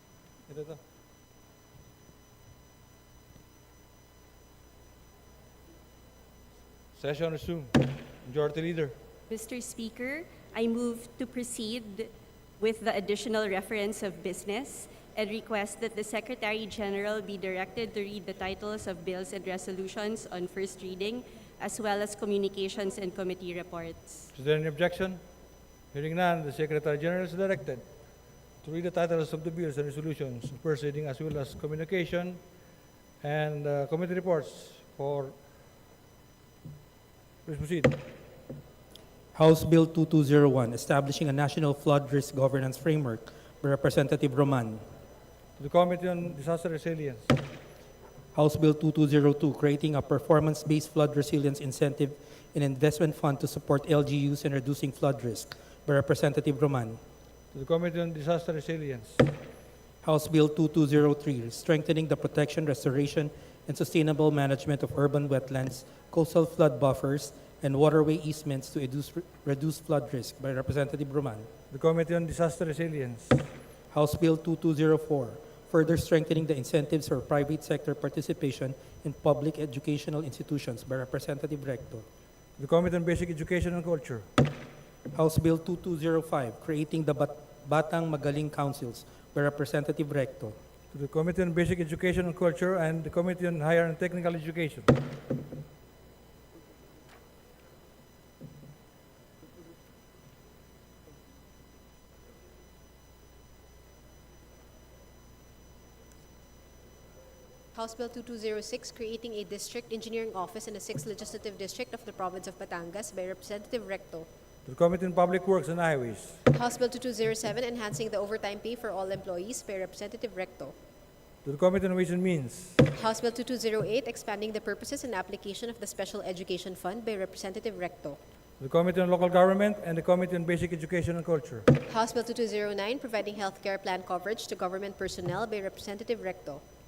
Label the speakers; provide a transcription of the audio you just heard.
Speaker 1: Ito to. Session resumed. Majority Leader.
Speaker 2: Mr. Speaker, I move to proceed with the additional reference of business and request that the Secretary General be directed to read the titles of bills and resolutions on first reading as well as communications and committee reports.
Speaker 1: Is there any objection? Hearing none, the Secretary General is directed to read the titles of the bills and resolutions, first reading as well as communication and uh, committee reports for... Please proceed.
Speaker 3: House Bill 2201, Establishing a National Flood Risk Governance Framework by Representative Roman.
Speaker 1: To the Committee on Disaster Resilience.
Speaker 3: House Bill 2202, Creating a Performance-Based Flood Resilience Incentive and Investment Fund to Support LGUs and Reducing Flood Risk by Representative Roman.
Speaker 1: To the Committee on Disaster Resilience.
Speaker 3: House Bill 2203, Strengthening the Protection, Restoration, and Sustainable Management of Urban Wetlands, Coastal Flood Buffers, and Waterway Easements to Reduce- Reduce Flood Risk by Representative Roman.
Speaker 1: The Committee on Disaster Resilience.
Speaker 3: House Bill 2204, further strengthening the incentives for private sector participation in public educational institutions by Representative Recto.
Speaker 1: The Committee on Basic Education and Culture.
Speaker 3: House Bill 2205, creating the Bat- Batang Magaling Councils by Representative Recto.
Speaker 1: To the Committee on Basic Education and Culture and the Committee on Higher and Technical Education.
Speaker 4: House Bill 2206, creating a district engineering office in the 6th Legislative District of the Province of Batangas by Representative Recto.
Speaker 1: To the Committee on Public Works and Highways.
Speaker 4: House Bill 2207, enhancing the overtime pay for all employees by Representative Recto.
Speaker 1: To the Committee on Ways and Means.
Speaker 4: House Bill 2208, expanding the purposes and application of the Special Education Fund by Representative Recto.
Speaker 1: To the Committee on Local Government and the Committee on Basic Education and Culture. To
Speaker 4: House Bill 2209, providing healthcare plan coverage to government personnel by Representative Recto.